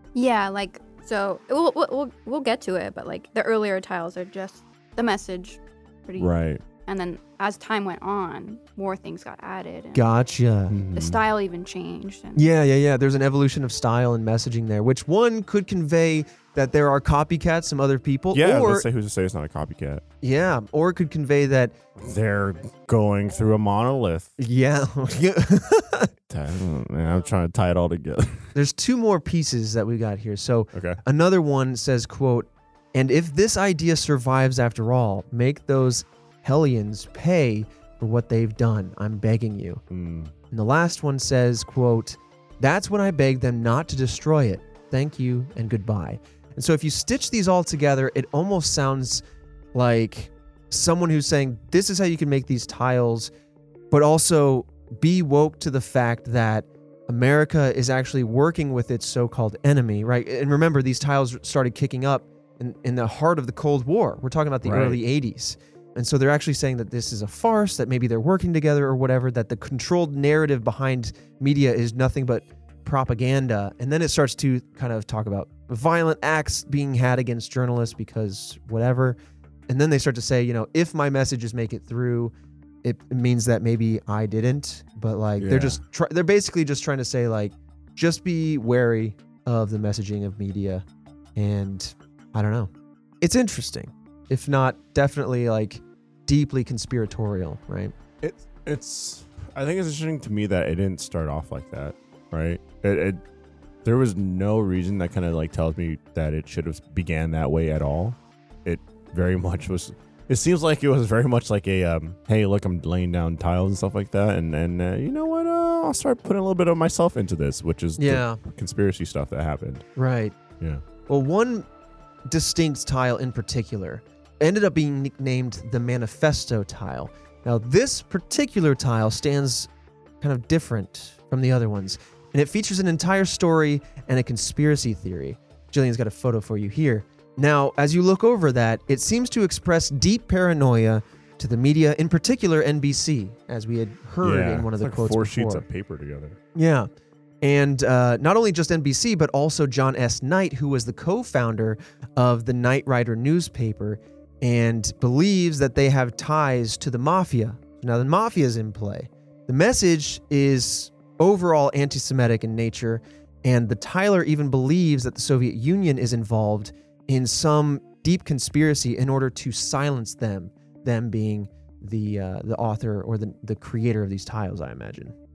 Yeah, like so we'll, we'll we'll we'll get to it, but like the earlier tiles are just the message, pretty. right. And then as time went on, more things got added. And Gotcha. The style even changed. And Yeah, yeah, yeah. There's an evolution of style and messaging there, which one could convey that there are copycats, some other people, Yeah, or let's say who's to say it's not a copycat? yeah, or it could convey that They're going through a monolith. yeah. I don't- man, I'm trying to tie it all together. There's two more pieces that we got here. So Okay. Another one says, quote, and if this idea survives after all, make those hellions pay for what they've done. I'm begging you. Mm. And the last one says, quote, that's when I beg them not to destroy it. Thank you and goodbye. And so if you stitch these all together, it almost sounds like someone who's saying, this is how you can make these tiles, but also be woke to the fact that America is actually working with its so called enemy, right? And remember, these tiles started kicking up in, in the heart of the Cold War. We're talking about the Right. early 80s. And so they're actually saying that this is a farce, that maybe they're working together or whatever, that the controlled narrative behind media is nothing but propaganda. And then it starts to kind of talk about violent acts being had against journalists because whatever. And then they start to say, you know, if my messages make it through, it means that maybe I didn't. But like Yeah. they're just try- they're basically just trying to say like just be wary of the messaging of media and I don't know. It's interesting, if not definitely like deeply conspiratorial, right? It, it's. I think it's interesting to me that it didn't start off like that, right? It, it there was no reason that kind of like tells me that it should have began that way at all. It very much was. It seems like it was very much like a um, hey, look, I'm laying down tiles and stuff like that, and and uh, you know what? Uh, I'll start putting a little bit of myself into this, which is the Yeah. conspiracy stuff that happened. Right. Yeah. Well, one distinct tile in particular ended up being nicknamed the Manifesto tile. Now, this particular tile stands kind of different from the other ones, and it features an entire story and a conspiracy theory. Jillian's got a photo for you here. Now, as you look over that, it seems to express deep paranoia to the media, in particular NBC, as we had heard yeah. in one of It's the like quotes four before. sheets of paper together. Yeah. And uh, not only just NBC, but also John S. Knight, who was the co founder of the Knight Rider newspaper and believes that they have ties to the mafia. Now, the mafia is in play. The message is overall anti Semitic in nature, and the Tyler even believes that the Soviet Union is involved in some deep conspiracy in order to silence them, them being the, uh, the author or the, the creator of these tiles, I imagine.